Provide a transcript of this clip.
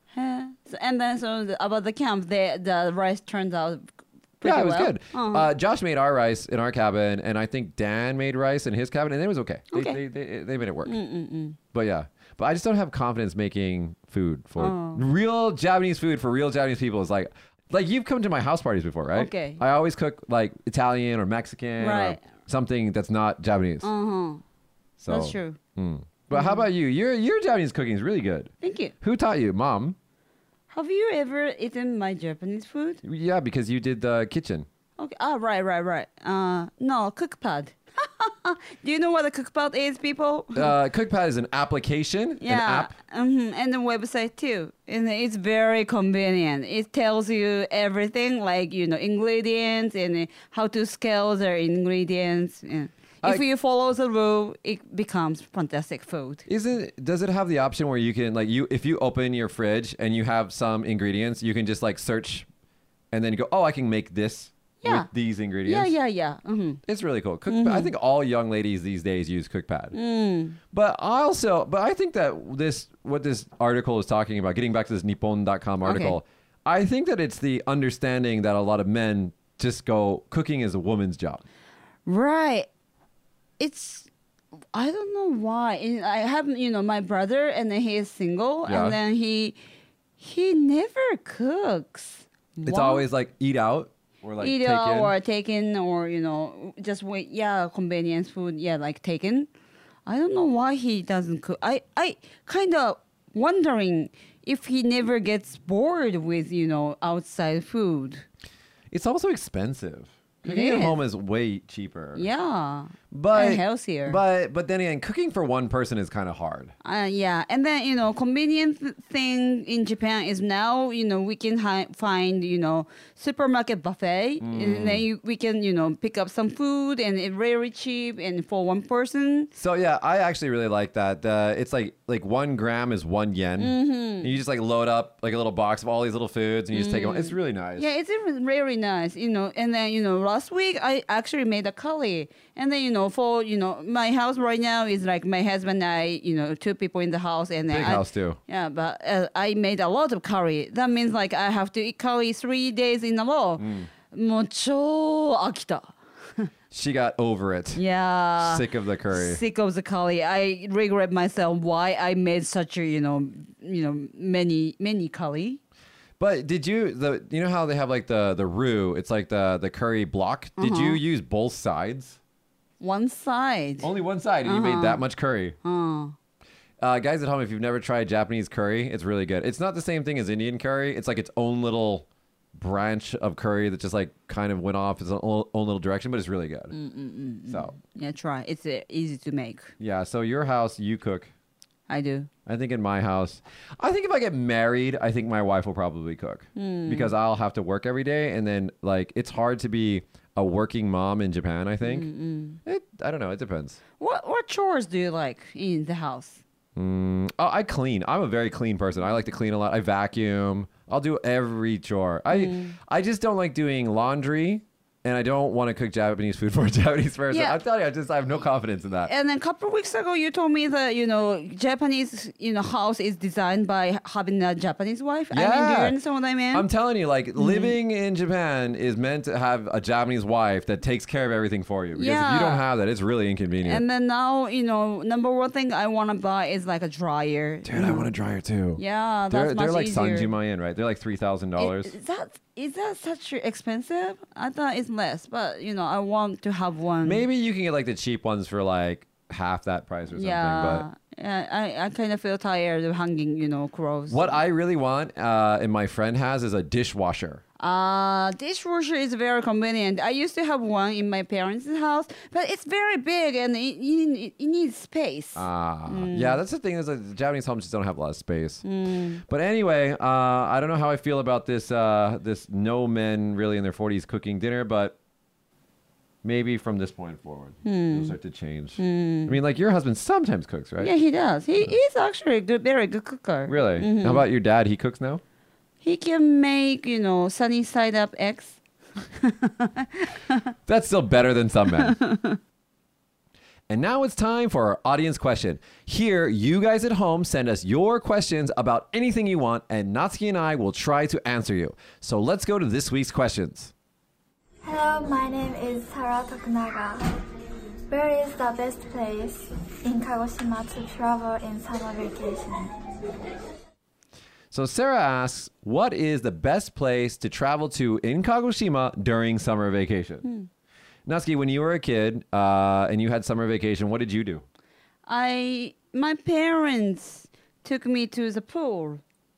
Huh. So, and then so the, about the camp, the the rice turns out pretty yeah, it was well. good. Uh-huh. Uh, Josh made our rice in our cabin, and I think Dan made rice in his cabin, and it was okay. They, Okay. they, they, they made it work. But yeah, but I just don't have confidence making food for Oh. real Japanese food for real Japanese people. Is like, like you've come to my house parties before, right? Okay. I always cook like Italian or Mexican Right. or something that's not Japanese. Uh-huh. Uh, so That's true. Mm-hmm. mm. But how about you? Your your Japanese cooking is really good. Thank you. Who taught you, Mom? Have you ever eaten my Japanese food? Yeah, because you did the kitchen. Okay. Ah, right, right, right. Uh, no, cookpad. Do you know what a cookpad is, people? Uh, CookPad is an application, an yeah. app. mhm, And the website too. And it's very convenient. It tells you everything, like you know, ingredients and uh, how to scale the ingredients. And if I- you follow the rule, it becomes fantastic food. Isn't does it have the option where you can like you if you open your fridge and you have some ingredients, you can just like search and then go, "Oh, I can make this Yeah. with these Yeah, ingredients." yeah, yeah. hmm It's really cool. Cook, I think all young ladies these days use Cookpad. Mm. But I also, but I think that this what this article is talking about, getting back to this nippon.com article, Okay. I think that it's the understanding that a lot of men just go cooking is a woman's job. Right. It's I don't know why. And I have you know my brother, and then he is single, Yeah. and then he he never cooks. It's Why? always like eat out or like eat take out in. or taken or you know just wait yeah convenience food yeah like taken i don't know why he doesn't cook i i kind of wondering if he never gets bored with you know outside food It's also expensive. Cooking at is. home is way cheaper. yeah But and healthier But but then again, cooking for one person is kind of hard. uh, yeah and then you know convenient th- thing in japan is now you know we can hi- find you know supermarket buffet and then you, we can you know pick up some food and it's very cheap and for one person So yeah, I actually really like that. Uh, it's like like one gram is one yen. Mm-hmm. And you just like load up like a little box of all these little foods, and you just take them. It's really nice. Mm. Yeah, it's even really nice, you know. And then you know, last week I actually made a curry, and then you know, for you know, my house right now is like my husband, and I, you know, two people in the house, and then Big I, house, too. Yeah, but uh, I made a lot of curry. That means like I have to eat curry three days in a row. Mm. もう超飽きた。 She got over it. Yeah. Sick of the curry. Sick of the curry. I regret myself why I made such a you know you know many many curry. But did you the you know how they have like the the roux? It's like the the curry block. Did Mm-hmm. you use both sides? One side. Only one side, and you made that much curry. Uh. Uh, guys at home, if you've never tried Japanese curry, it's really good. It's not the same thing as Indian curry. It's like its own little branch of curry that just like kind of went off its own, own little direction, but it's really good. So Yeah, try. It's uh, easy to make. yeah, so your house, you cook. I do. I think in my house, I think if I get married, I think my wife will probably cook because I'll have to work every day, and then like it's hard to be a working mom in Japan. I think it. I don't know. It depends. What what chores do you like in the house? Oh, I clean. I'm a very clean person. I like to clean a lot. I vacuum. I'll do every chore. I Mm. I just don't like doing laundry, and I don't want to cook Japanese food for a Japanese person. Yeah. I'm telling you, I just I have no confidence in that. And then a couple of weeks ago, you told me that you know Japanese you know house is designed by having a Japanese wife. I mean, do you Yeah. understand what I mean? I'm telling you, like Mm-hmm. living in Japan is meant to have a Japanese wife that takes care of everything for you. Because if Yeah. you don't have that, it's really inconvenient. and then now you know number one thing I want to buy is like a dryer. Dude, I want a dryer too. Yeah, that's they're much they're like easier. Sanjimayan, right? They're like three thousand It- dollars. Is that is that such expensive? I thought it's less, but you know I want to have one. Maybe you can get like the cheap ones for like half that price or something. But Yeah. Yeah, I, I kind of feel tired of hanging, you know, clothes. What I really want, uh, and my friend has, is a dishwasher. Uh, dishwasher is very convenient. I used to have one in my parents' house, but it's very big and it, it, it needs space. Ah, Mm. yeah, that's the thing is like, the Japanese homes just don't have a lot of space. Mm. But anyway, uh, I don't know how I feel about this uh, this no men really in their forties cooking dinner, but maybe from this point forward it'll start to change. I mean, like your husband sometimes cooks, right? Hmm. Mm-hmm. yeah, he does. He is actually a good, very good cooker. Really? How about your dad? He cooks now. He can make, you know, sunny side up eggs. That's still better than some men. and now it's time for our audience question. Here, you guys at home send us your questions about anything you want, and Natsuki and I will try to answer you. So let's go to this week's questions. Hello, my name is Sarah Tokunaga. Where is the best place in Kagoshima to travel in summer vacation? So Sarah asks, "What is the best place to travel to in Kagoshima during summer vacation?" Natsuki, when you were a kid uh, and you had summer vacation, what did you do? I, my parents took me to the pool,